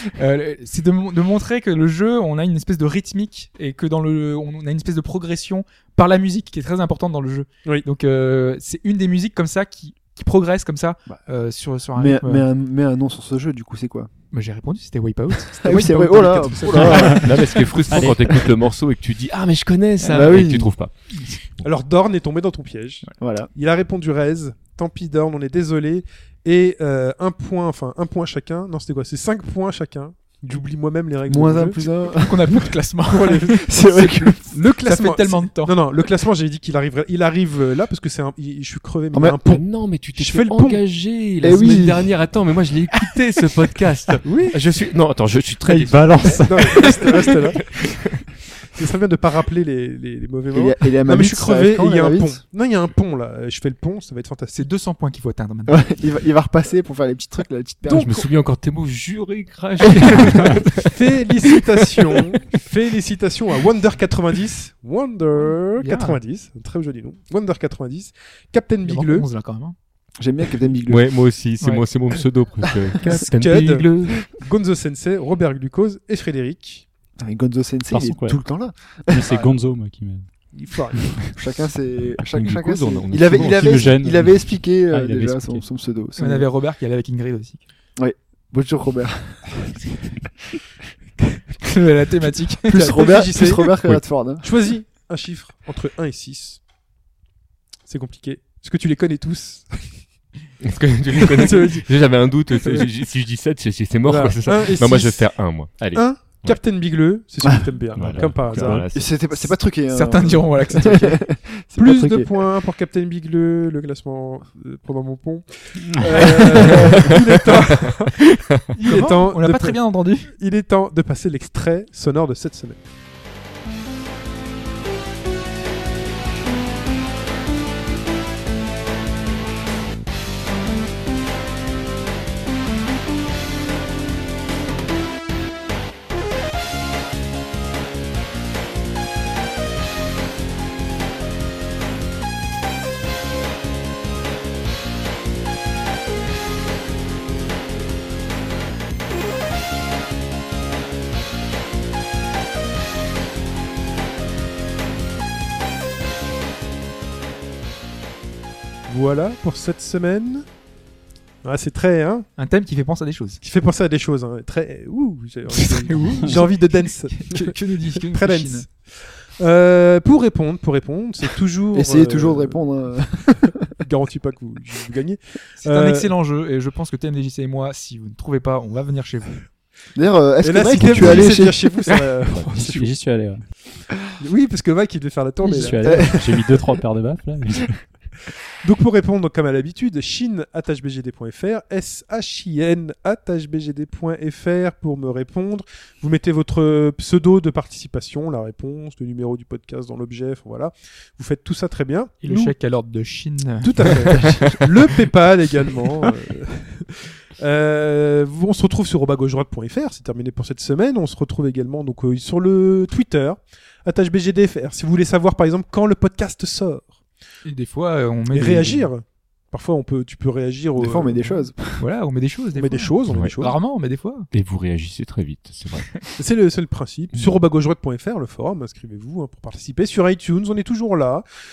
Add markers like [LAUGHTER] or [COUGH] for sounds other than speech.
Euh, le- c'est de, mon- de montrer que le jeu, on a une espèce de rythmique et que dans le, on a une espèce de progression par la musique qui est très importante dans le jeu. Oui. Donc euh, c'est une des musiques comme ça qui, qui progresse comme ça Bah, euh, sur sur un Mais, rythme. mais un, mais un nom sur ce jeu, du coup, c'est quoi Mais j'ai répondu, c'était Wipeout. [LAUGHS] Ah oui, c'est vrai. Oh là, oh là. [LAUGHS] Non, mais ce qui est frustrant Allez. quand t'écoutes le morceau et que tu dis Ah, mais je connais ça Bah et oui. que tu trouves pas. Alors Dorn est tombé dans ton piège. Voilà. Il a répondu Rez. Tant pis Dorn, on est désolé. Et euh, un point, enfin un point chacun. Non, c'était quoi C'est 5 points chacun. J'oublie moi-même les règles. Moins de un jeu. [LAUGHS] plus un. qu'on a peu de classement. [LAUGHS] [LAUGHS] C'est vrai que. Le ça classement. fait tellement de temps. Non, non, le classement, j'avais dit qu'il arriverait. Il arrive euh, là parce que c'est un. il- je suis crevé, mais Ah, il y a mais- un pont. Non, mais tu t'es Je fais le pont. engagé la Eh semaine oui. dernière. Attends, mais moi je l'ai écouté [LAUGHS] ce podcast. Oui. Je suis non, attends, je suis très il balance. Non, mais reste, reste [LAUGHS] là. Ce serait bien de pas rappeler les, les, les mauvais Il moments. y a, et Non, mais je la Mamite, suis ça crevé arrive et quand, il y a la un pont. Mamite Non, il y a un pont là. Euh, Je fais le pont, ça va être fantastique. [LAUGHS] C'est 200 points qu'il faut atteindre maintenant. Ouais, il, va, il va repasser pour faire les petits trucs, là, les petites perches. je me souviens encore de tes mots [LAUGHS] jurés, crash. [LAUGHS] Félicitations. Félicitations à Wonder90. Wonder90. Yeah. un Très joli nom. Wonder90. Captain Il y en a Bigleux. 11 là quand même. hein. J'aime bien Captain Bigleux. ouais, moi aussi, c'est Ouais. moi, c'est mon pseudo préféré. Captain Scud. Bigleux. Gonzo Sensei, Robert Glucose et Frédéric. Mais Gonzo Sensei, il est Par contre, ouais. tout le temps là. Mais c'est Gonzo, moi, qui me. Il faut arrêter. Chacun c'est Donc, chacun du chacun coup, on- ses- on est il avait souvent il en avait filogène. il avait expliqué euh, Ah, il avait déjà expliqué. son, son pseudo. Son... On avait Robert qui allait avec Ingrid aussi. [LAUGHS] Bonjour Robert. la thématique. Plus Robert, réfléchissez. plus Robert que Oui. Radford. hein. Choisis un chiffre entre 1 et 6. C'est compliqué. Est-ce que tu les connais tous Est-ce que tu [LAUGHS] les connais J'avais un doute. c'est- j'ai- Si je dis 7, c'est c'est mort, Voilà. quoi, c'est ça. Un et Non, moi six. je vais faire un, moi. Allez. 1. Captain Bigleux, c'est celui que t'aimes bien, Voilà. comme par hasard. Voilà, c'est- C'était pas- c'est pas truqué. hein. Certains diront voilà [LAUGHS] que c'est C'est pas Plus truqué. de points pour Captain Bigleux, le classement euh, pendant mon [LAUGHS] pont. Euh, il est temps, il est Comment temps On l'a de pas très pa- bien entendu. il est temps de passer l'extrait sonore de cette semaine. Voilà pour cette semaine. Ah, c'est très, hein, Un thème qui fait penser à des choses. qui fait penser à des choses. hein, Très, ouh, j'ai envie [LAUGHS] de- j'ai envie de dance. Que, que nous dit que nous Très dit Chine dense. Euh, pour répondre, pour répondre, c'est toujours. Essayez euh, toujours de répondre. hein. Je garantis pas que vous, vous gagnez. C'est Euh, un excellent jeu et je pense que TMDJC et moi, si vous ne trouvez pas, on va venir chez vous. D'ailleurs, euh, est-ce Et que là, si Mike, tu es Gabriel allé sait chez venir chez [LAUGHS] vous, ça va- J'y suis- j'y suis allé. ouais. Oui, parce que Mike, il devait faire la tournée. J'y là. suis allé. J'ai mis 2-3 paires de baffes, là. mais- Donc pour répondre, comme à l'habitude, chine.bgd.fr, shin.bgd.fr pour me répondre. Vous mettez votre euh, pseudo de participation, la réponse, le numéro du podcast dans l'objet, enfin, voilà. Vous faites tout ça très bien. Et le Nous, chèque à l'ordre de Chine. Tout à fait. le PayPal également. euh. Euh, vous- on se retrouve sur robagaugedroite.fr, c'est terminé pour cette semaine. On se retrouve également donc euh, sur le Twitter, attache BGDFR, si vous voulez savoir par exemple quand le podcast sort Et des fois, euh, on met. et des- réagir. Parfois, on peut, tu peux réagir. Des au- fois, on met des choses. euh, Voilà, on met des choses. On met des choses, on met Ouais. des choses. Rarement, mais des fois. Et vous réagissez très vite, c'est vrai. euh, C'est le, c'est le principe. Sur robagaugedroite.fr, le forum, inscrivez-vous hein, pour participer. Sur iTunes, on est toujours là.